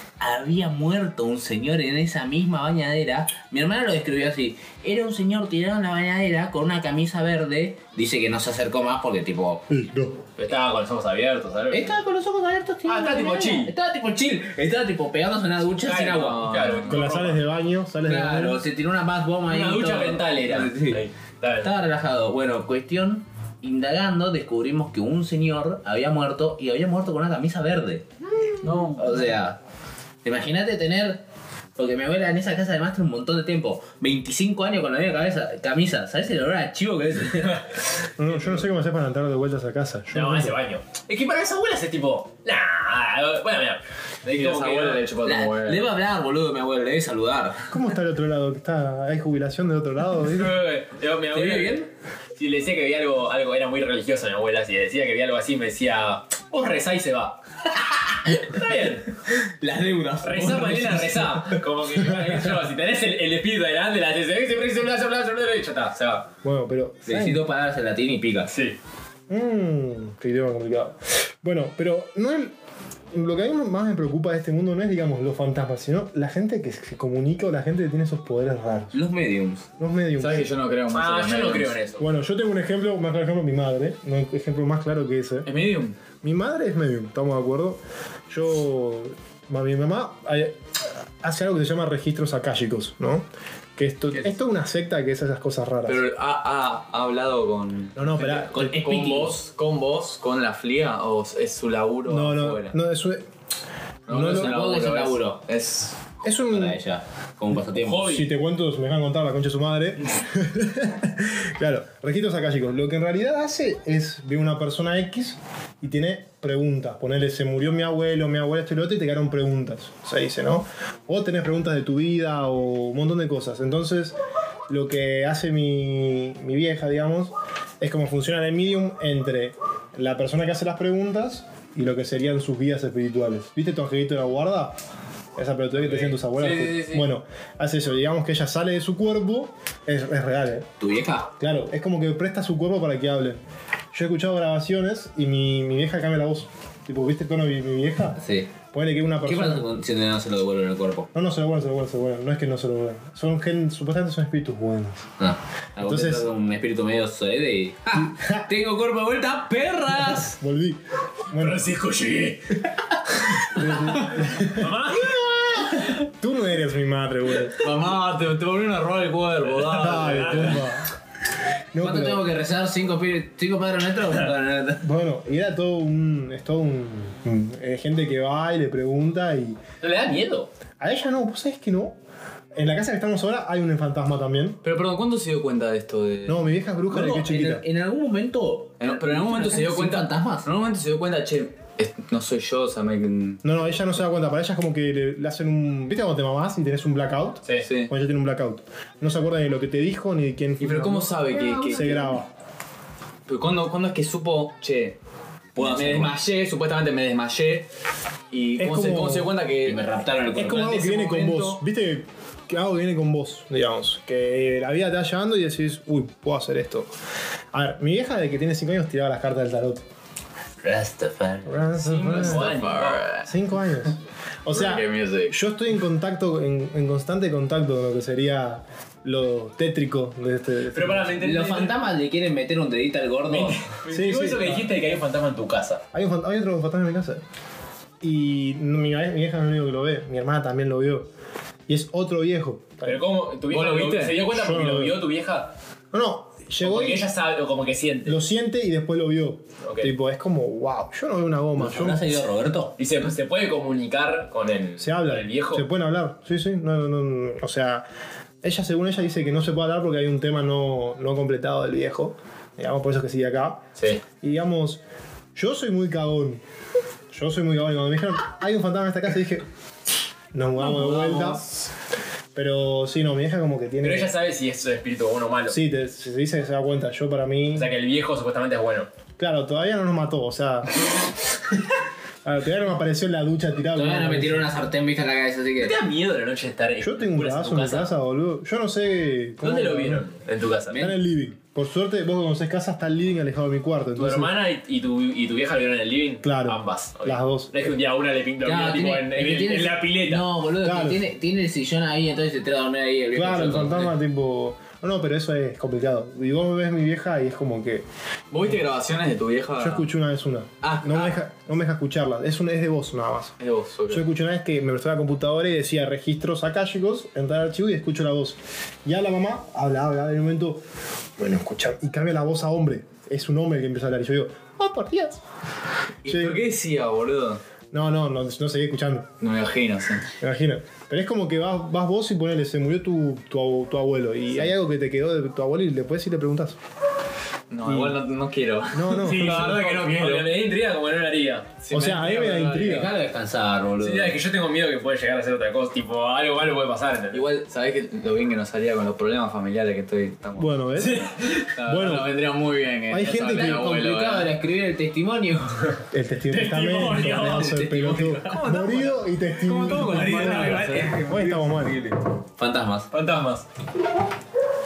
había muerto un señor en esa misma bañadera. Mi hermana lo describió así. Era un señor tirado en la bañadera con una camisa verde. Dice que no se acercó más porque tipo... Sí, no. Pero Estaba con los ojos abiertos, ¿sabes? Estaba con los ojos abiertos, tío. Ah, estaba tipo chill. Estaba tipo chill. Estaba tipo pegándose en una ducha Claro, sin agua. Claro, Con las sales de baño, sales de Claro, baño. se tiró una bath bomb ahí. Una ducha todo. mental era. Sí. Ahí, está bien. Estaba relajado. Bueno, cuestión... Indagando, descubrimos que un señor había muerto y había muerto con una camisa verde. No. O sea, imagínate tener. Porque mi abuela en esa casa además tiene un montón de tiempo. 25 años con la misma cabeza, camisa. ¿Sabes el olor a chivo que es? No, no, yo no sé cómo hacer para entrar de vueltas a casa. Yo No, ese baño. Es que para las abuelas es tipo. Nah, bueno, mira. Y Como los que- abuelos le chupan La- un le huevo. debe hablar, boludo, mi abuela, le debe saludar. ¿Cómo está el otro lado? ¿Está, ¿Hay jubilación del otro lado? ¿viste? Yo, mi abuela, vive bien? Si le decía que había algo, algo, era muy religiosa mi abuela, si le decía que había algo así, me decía, vos rezá y se va. Está bien. Las deudas. Rezá, Malena, rezá. Como que yo, si tenés el, el espíritu delante, la "Eh, CCB siempre dice bla, bla, bla, bla, bla, y ya está, se va. Bueno, pero. Necesito palabras en latín y picas. Sí. Mmm, qué idioma complicado. Bueno, pero no es- lo que a mí más me preocupa de este mundo no es, digamos, los fantasmas, sino la gente que se comunica o la gente que tiene esos poderes raros. Los mediums. Los medios. Sabes que yo no creo más en Ah, los yo no mediums. creo en eso. Bueno, yo tengo un ejemplo, más claro ejemplo, mi madre. No un ejemplo más claro que ese. ¿Es medium? Mi madre es medium, estamos de acuerdo. Yo. ma- Mi mamá eh, hace algo que se llama registros akáshicos, ¿no? Que esto, es? esto es una secta que es esas cosas raras. Pero ha, ha- ha hablado con. no, no, espera. Con con espíritus. vos, con vos, con la flia o es su laburo No, no, afuera? no, eso es, no lo- es un tampoco es un laburo. laburo. Es, es un. Para ella, como un pasatiempo. Hobby. Si te cuento, me dejan contar la concha de su madre. claro, registros akáshicos. Lo que en realidad hace es ve una persona X y tiene preguntas. Ponele, se murió mi abuelo, mi abuela, esto y lo otro, y te quedaron preguntas. Se dice, ¿no? O tenés preguntas de tu vida o un montón de cosas. Entonces, lo que hace mi, mi vieja, digamos, es como funciona el medium entre la persona que hace las preguntas y lo que serían sus guías espirituales. ¿Viste tu angelito de la guarda? Esa pelotuda que te hacían tus abuelas. Sí, sí, sí, sí. Bueno, hace eso. Digamos que ella sale de su cuerpo. Es, es real, ¿eh? ¿Tu vieja? Claro, es como que presta su cuerpo para que hable. Yo he escuchado grabaciones y mi, mi vieja cambia la voz. Tipo, ¿viste el tono de mi, mi vieja? Sí. Ponele que una ¿Qué persona. pasa con- si no se lo devuelven en el cuerpo? No, no, se lo vuelven, se lo vuelven, se lo vuelven. No es que no se lo vuelven. Son gen, supuestamente son espíritus buenos. No. Algo Ah. Entonces- te toca un espíritu medio soede y. ¡Ja! ¡Tengo cuerpo de vuelta, perras! Volví. Bueno, Francisco, llegué. tú no eres mi madre, güey. Mamá, te, te volvieron a robar el cuerpo, Dale, pumba. No, ¿Cuánto pero- tengo que rezar? ¿Cinco, pi- cinco padres nuestros? Bueno, no, no. Bueno, y era todo un. Es todo un. eh, gente que va y le pregunta y. ¿No le da miedo? A ella no, ¿vos sabés que no? En la casa que estamos ahora hay un fantasma también. Pero perdón, ¿cuándo se dio cuenta de esto? De... No, mi vieja es bruja de Luego, que en, es chiquita. en algún momento. Eh, no, Pero en algún momento se dio ¿Sin cuenta. fantasmas? En algún momento se dio cuenta, che, es- no soy yo, o sea, me. No, no, ella no se da cuenta. Para ella es como que le, le hacen un. ¿Viste cuando te mamás y tenés un blackout? Sí. Sí. Bueno, ella tiene un blackout. No se acuerda ni de lo que te dijo ni de quién ¿Y pero cómo sabe que.? que- se graba. pero ¿cuándo, cuándo es que supo, che, Puedo me hacer desmayé, supuestamente me desmayé? ¿Y Es cómo, se, como- cómo se dio cuenta Y que.? me raptaron el Eh, Es cuerpo. como algo que ese viene con momento- vos. ¿Viste que, que algo que viene con vos, digamos? Que eh, la vida te va llevando y decís, uy, puedo hacer esto. A ver, mi vieja de que tiene 5 años tiraba las cartas del tarot. Rastafari. Cinco años. O sea, Reggae music. yo estoy en contacto, en, en constante contacto con lo que sería lo tétrico de este. de este- Pero para, me entendí. Los fantasmas le quieren meter un dedito al gordo. Me Sí, intrigó sí. eso que dijiste de que hay un fantasma en tu casa. Hay, un fant- hay otro fantasma en mi casa. Y mi, mi vieja es el único que lo ve. Mi hermana también lo vio. Y es otro viejo. Pero cómo, tu vieja lo viste? se dio cuenta Yo porque no lo lo vi. vio tu vieja. No, no, llegó Porque y ella sabe o como que siente. lo siente y después lo vio. Ok. Tipo, es como, wow, yo no veo una goma. yo- ¿No ha salido Roberto? Y se, se puede comunicar con el, se habla. con el viejo. Se pueden hablar. Sí, sí. No, no, no, o sea, ella según ella dice que no se puede hablar porque hay un tema no, no completado del viejo. Digamos, por eso es que sigue acá. Sí. Y digamos, yo soy muy cagón. Yo soy muy cagón. Y cuando me dijeron, hay un fantasma en esta casa, dije, nos mudamos de vuelta. Pero sí, no, mi hija como que tiene. Pero ella sabe si es espíritu bueno o malo. Sí, te- se dice que se da cuenta. Yo para mí. O sea que el viejo supuestamente es bueno. Claro, todavía no nos mató, o sea. A ver, todavía no me apareció en la ducha tirado. Todavía no me tiró una sartén vieja en la cabeza, así ¿No te que. da miedo la noche de estar en Yo tengo un oscuras pedazo tu en mi casa, boludo. Yo no sé. cómo- ¿Dónde lo vieron? En tu casa. Está en el living. Por suerte, vos que conocés casa, está el living alejado de mi cuarto. Tu Entonces, hermana y, y tu, y tu vieja lo vieron en el living. Claro. Ambas. ok. Las dos. No es que un día una le pintó Claro, tipo tiene- en, es en que el- tiene- en la pileta. No, boludo, es que Claro. tiene, tiene el sillón ahí, entonces se trata de dormir ahí el viejo. Claro, el Nosotros, fantasma, ¿no? tipo. No, pero eso es complicado. Y vos ves mi vieja y es como que. ¿Vos viste grabaciones de tu vieja? Yo escuché una vez una. Ah, no, ah. Me deja, no me deja escucharla. Es, una, es de voz nada más. Es de vos, ok. Yo escuché una vez que me prestó la computadora y decía registros akáshicos, entrar al archivo y escucho la voz. Y a la mamá habla, habla, en un momento, bueno, escucha, y cambia la voz a hombre. Es un hombre que empieza a hablar y yo digo, oh, por Dios. ¿Y Sí. pero qué decía, boludo? No, no, no, no seguí escuchando. No me imagino, sí. Me imagino. Pero es como que vas, vas vos y ponele, se murió tu, tu, abu- tu abuelo. Y hay algo que te quedó de tu abuelo y después sí le preguntas. No, igual no, no quiero. No, no. Sí, la verdad que no quiero. Me da intriga como no lo haría. o sea, a mí me da intriga. Dejalo descansar, boludo. Sí, es que yo tengo miedo que pueda llegar a ser otra cosa. Tipo, algo malo puede pasar. ¿entendés? Igual, sabés que lo bien que nos salía con los problemas familiares que estoy. Estamos... Bueno, ¿ves? No, bueno. nos vendría muy bien. eh, Hay ya gente saben, que- mi abuelo, Complicado eh. era escribir el testimonio. El testigo de testamento, Testimonio, pedazo de pelotudo. Morido y testigo. estamos con las palabras, eh? Hoy estamos mal. Fantasmas. Fantasmas.